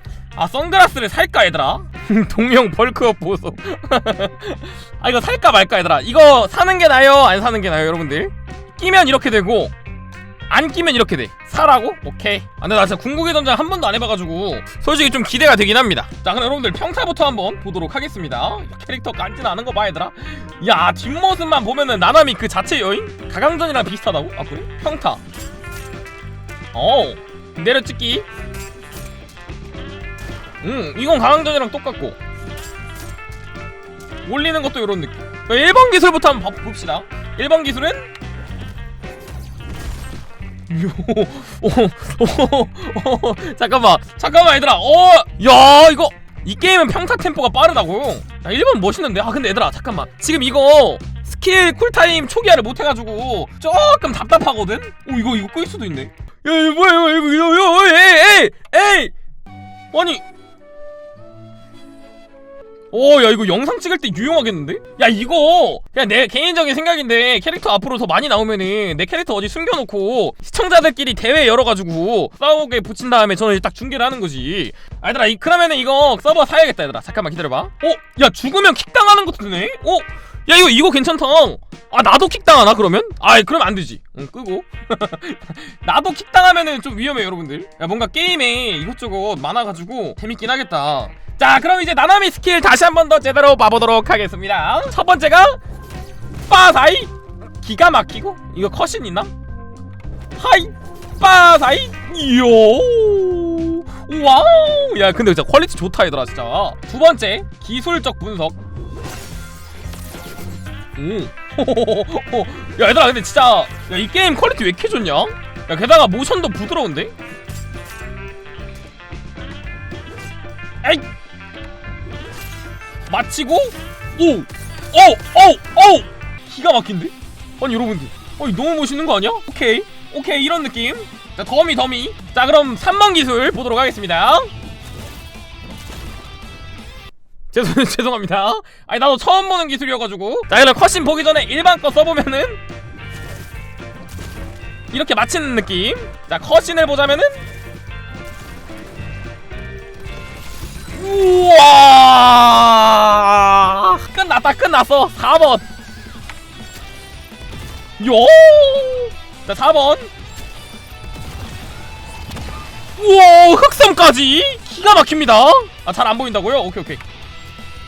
아 선글라스를 살까 얘들아? 동명 벌크업 보소. 아 이거 살까 말까 얘들아? 이거 사는 게 나요? 안 사는 게 나요 여러분들? 끼면 이렇게 되고 안 끼면 이렇게 돼. 사라고? 오케이. 아 근데 나 진짜 궁극의 전장 한 번도 안 해봐가지고 솔직히 좀 기대가 되긴 합니다. 자 그럼 여러분들 평타부터 한번 보도록 하겠습니다. 야, 캐릭터 깐지나는 거봐 얘들아 야 뒷모습만 보면은 나나미 그 자체 여인? 가강전이랑 비슷하다고? 아 그래? 평타. 어 내려찍기. 음 이건 가강전이랑 똑같고. 올리는 것도 이런 느낌. 1번 기술부터 한번 봐- 봅시다. 1번 기술은 요, 오, 오, 오, 잠깐만, 잠깐만, 얘들아. 어, 야, 이거 이 게임은 평타 템포가 빠르다고. 야, 1번 멋있는데. 아, 근데 얘들아, 잠깐만. 지금 이거 스킬 쿨타임 초기화를 못 해가지고 조금 답답하거든. 오, 이거 이거 끌 수도 있네. 야, 이거 뭐야, 이거 이거 이거, 이거, 에이, 에이, 에이. 아니. 오, 야, 이거 영상 찍을 때 유용하겠는데? 야, 이거 그냥 내 개인적인 생각인데 캐릭터 앞으로 더 많이 나오면은 내 캐릭터 어디 숨겨놓고 시청자들끼리 대회 열어가지고 싸우게 붙인 다음에 저는 이제 딱 중계를 하는 거지. 아, 얘들아, 이, 그러면은 이거 서버 사야겠다, 얘들아. 잠깐만 기다려봐. 어? 야, 죽으면 킥당하는 것도 되네? 어? 야, 이거, 이거 괜찮다. 아, 나도 킥당하나, 그러면? 아, 그러면 안 되지. 응, 끄고. 나도 킥당하면은 좀 위험해, 여러분들. 야, 뭔가 게임에 이것저것 많아가지고 재밌긴 하겠다. 자, 그럼 이제 나나미 스킬 다시 한 번 더 제대로 봐보도록 하겠습니다. 첫 번째가 빠사이 기가 막히고 이거 컷신 있나? 하이 빠사이 이요 와우 야 근데 진짜 퀄리티 좋다 얘들아 진짜 두 번째 기술적 분석 음. 야 얘들아 근데 진짜 야, 이 게임 퀄리티 왜 이렇게 좋냐? 야 게다가 모션도 부드러운데? 에이 마치고? 오 오 오 오! 기가 막힌데? 아니 여러분들. 아니 너무 멋있는 거 아니야? 오케이. 오케이 이런 느낌. 자 더미 더미. 자 그럼 3번 기술 보도록 하겠습니다 죄송 죄송합니다. 아니 나도 처음 보는 기술이어가지고. 자 그럼 컷신 보기 전에 일반 거 써보면은 이렇게 맞히는 느낌. 자 컷신을 보자면은 우와! 끝났다 끝났어. 4번. 요자 4번. 우와 흑섬까지. 기가 막힙니다. 아 잘 안 보인다고요? 오케이 오케이